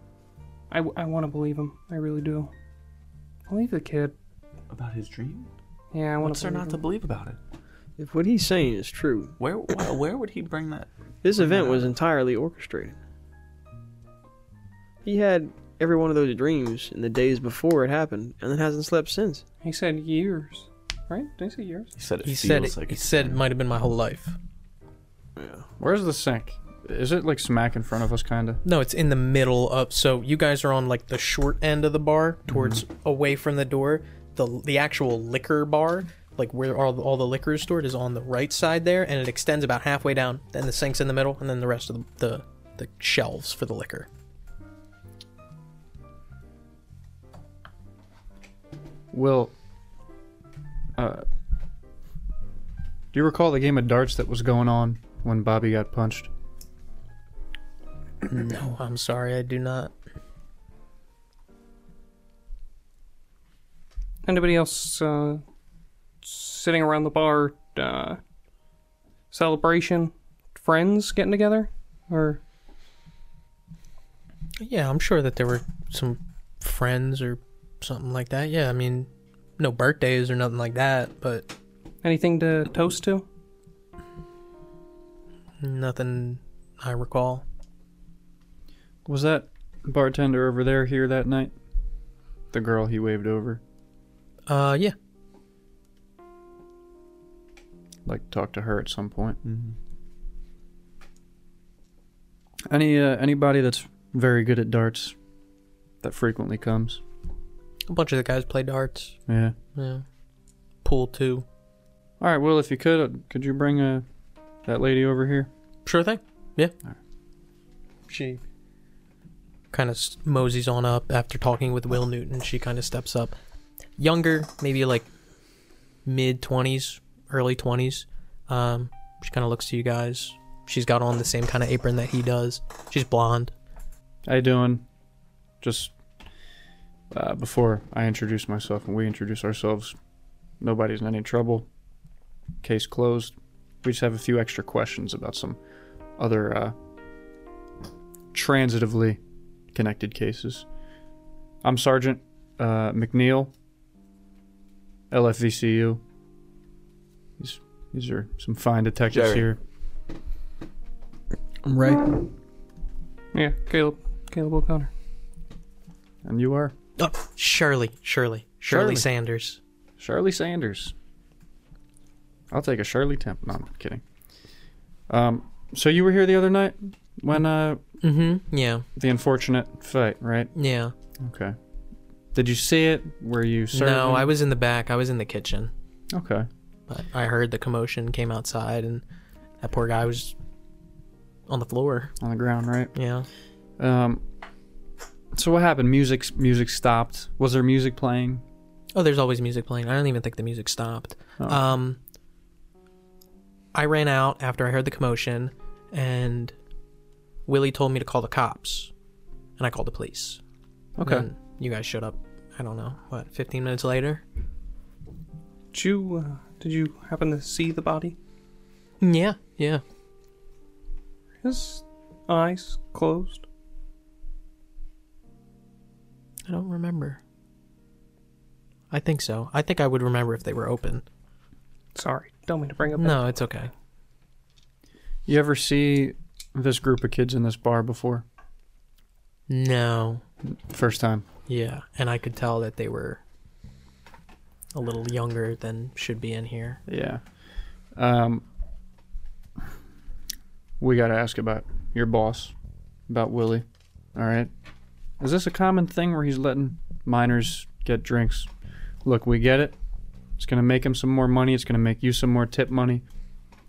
I, want to believe him. I really do. Believe the kid. About his dream? Yeah, I want What's to there believe not to him. believe about it? If what he's saying is true, Where, where, where would he bring that? this event was entirely orchestrated. He had every one of those dreams in the days before it happened, and then hasn't slept since. He said years. Right? Did he say years? He said it He said feels it, like he it's said it time. might have been my whole life. Where's the sink? Is it like smack in front of us, kinda? No, it's in the middle of. So you guys are on like the short end of the bar, towards Mm-hmm. away from the door. the The actual liquor bar, like where all the, all the liquor is stored, is on the right side there, and it extends about halfway down. Then the sink's in the middle, and then the rest of the the, the shelves for the liquor. Will. Uh. Do you recall the game of darts that was going on when Bobby got punched? No, I'm sorry, I do not. Anybody else uh, sitting around the bar? Uh, celebration? Friends getting together? Or Yeah, I'm sure that there were some friends or something like that. Yeah, I mean, no birthdays or nothing like that, but anything to toast to? nothing I recall. Was that bartender over there here that night? The girl he waved over, Uh, yeah. like talked to her at some point. Any uh, anybody that's very good at darts that frequently comes? A bunch of the guys play darts. Yeah. Yeah. Pool too. All right, Will, if you could, uh, could you bring uh, that lady over here? Sure thing. Yeah. She kind of moseys on up after talking with Will Newton. She kind of steps up. Younger, maybe like mid 20s, early 20s. Um, she kind of looks to you guys. She's got on the same kind of apron that he does. She's blonde. How you doing? Just uh, before I introduce myself and we introduce ourselves, nobody's in any trouble. Case closed. We just have a few extra questions about some other uh, transitively connected cases. I'm Sergeant uh, McNeil, LFVCU. These, these are some fine detectives Jerry. here. I'm right. Yeah, Caleb. Caleb O'Connor. And you are? Oh, Shirley. Shirley. Shirley Shirley. Sanders. Shirley Sanders. I'll take a Shirley Temp. No, I'm kidding. Um, so you were here the other night when uh Mm hmm. Yeah. the unfortunate fight, right? Yeah. Okay. Did you see it? Were you serving? No, I was in the back. I was in the kitchen. Okay. But I heard the commotion, came outside, and that poor guy was on the floor. On the ground, right? Yeah. Um. So what happened? Music music stopped. Was there music playing? Oh, there's always music playing. I don't even think the music stopped. Oh. Um, I ran out after I heard the commotion, and Willie told me to call the cops. and I called the police. Okay. And you guys showed up. I don't know what. Fifteen minutes later. Did you uh, did you happen to see the body? Yeah. Yeah. His eyes closed. I don't remember. I think so. I think I would remember if they were open. Sorry, don't mean to bring up. that. No, it's okay. You ever see this group of kids in this bar before? No. First time. Yeah, and I could tell that they were a little younger than should be in here. Yeah. Um, we got to ask about your boss, about Willie. All right. Is this a common thing where he's letting minors get drinks? Look, we get it. It's going to make him some more money. It's going to make you some more tip money.